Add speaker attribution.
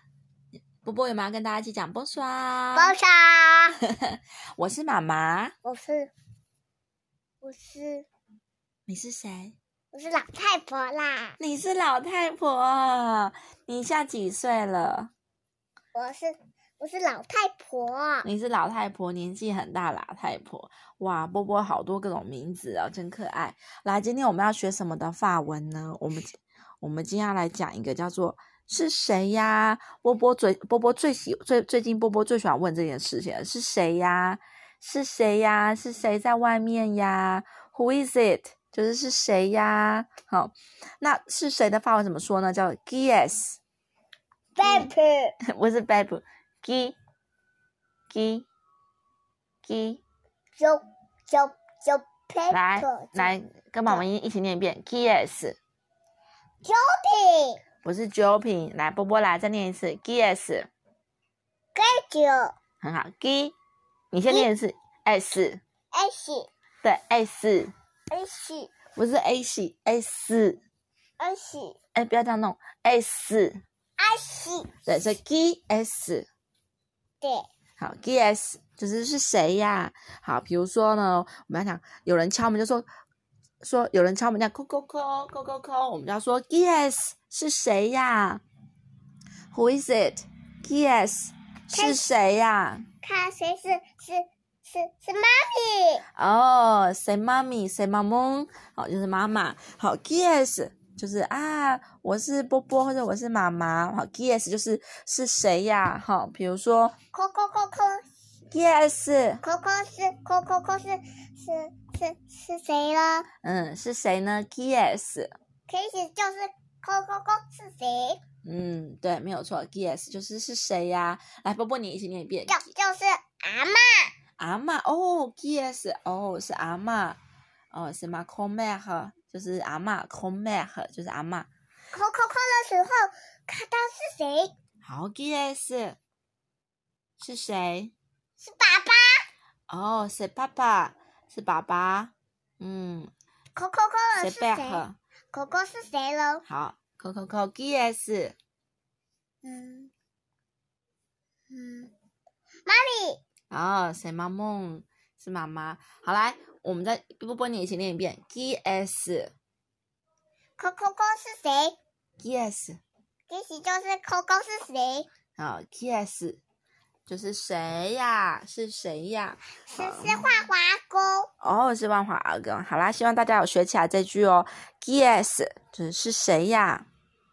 Speaker 1: 波波有没有跟大家一起讲 b o n s o
Speaker 2: 包莎，
Speaker 1: 我是妈妈，
Speaker 2: 我是我是
Speaker 1: 你是谁？
Speaker 2: 我是老太婆啦，
Speaker 1: 你是老太婆，你现在几岁了？
Speaker 2: 我是我是老太婆，
Speaker 1: 你是老太婆，年纪很大，老太婆。哇，波波好多各种名字哦，真可爱。来，今天我们要学什么的法文呢？我们今我们今天要来讲一个叫做“是谁呀”。波波最波波最喜最最近波波最喜欢问这件事情了，是谁呀？是谁呀？是谁在外面呀？Who is it？就是是谁呀？好，那是谁的法文怎么说呢？叫 g u e s
Speaker 2: 贝贝
Speaker 1: 不是 babe g g g
Speaker 2: 有有有贝
Speaker 1: 来
Speaker 2: 贝，
Speaker 1: 来跟妈妈一一起念一遍 g s
Speaker 2: ，Judy
Speaker 1: 不是 jopin，来波波来再念一次 g s
Speaker 2: 盖九
Speaker 1: 很好 g，你先念一次 s
Speaker 2: 艾喜
Speaker 1: 对 s
Speaker 2: 艾喜
Speaker 1: 不是 s s
Speaker 2: 艾喜
Speaker 1: 哎不要这样弄 s
Speaker 2: 艾喜，
Speaker 1: 对所以 g s
Speaker 2: 对，
Speaker 1: 好 g s 就是是谁呀？好，比如说呢，我们要讲有人敲门就说说有人敲门叫 “co co co co co co”，我们就要说 “yes” 是谁呀？Who is it? Yes 是谁呀？
Speaker 2: 看谁是是是是妈咪，
Speaker 1: 哦，say mommy say mom，好就是妈妈。好，yes 就是啊，我是波波或者我是妈妈。好，yes 就是是谁呀？好，比如说
Speaker 2: 扣扣扣扣
Speaker 1: yes，
Speaker 2: 扣扣是扣扣扣是是是是谁呢？
Speaker 1: 嗯，是谁呢？yes。
Speaker 2: 可以写就是扣扣扣是谁？
Speaker 1: 嗯，对，没有错，yes 就是是谁呀、来，波波，你一起念一遍
Speaker 2: 就。就是阿妈。
Speaker 1: 阿嬷哦，yes 哦是阿嬷，哦是妈 c o m e r 就是阿嬷 c o m e r 就是阿嬷。
Speaker 2: 扣扣扣的时候，看到是谁？
Speaker 1: 好，yes 是谁？
Speaker 2: 是爸爸。
Speaker 1: 哦，是爸爸，是爸爸。嗯，
Speaker 2: 扣扣扣
Speaker 1: 是
Speaker 2: 的啊是
Speaker 1: 贝
Speaker 2: 谁？
Speaker 1: 尔。
Speaker 2: 扣扣是谁喽？
Speaker 1: 好扣扣扣 yes
Speaker 2: 嗯嗯，妈咪，
Speaker 1: 哦，是妈梦是妈妈。好来，我们再波波你一起念一遍 yes
Speaker 2: 扣扣扣是谁？
Speaker 1: yes。
Speaker 2: 也许就是扣扣是谁？
Speaker 1: 好，yes，就是谁呀？是谁呀？
Speaker 2: 是是画画勾。
Speaker 1: 哦，是万华阿公。好啦，希望大家有学起来这句哦。Yes，就是是谁呀？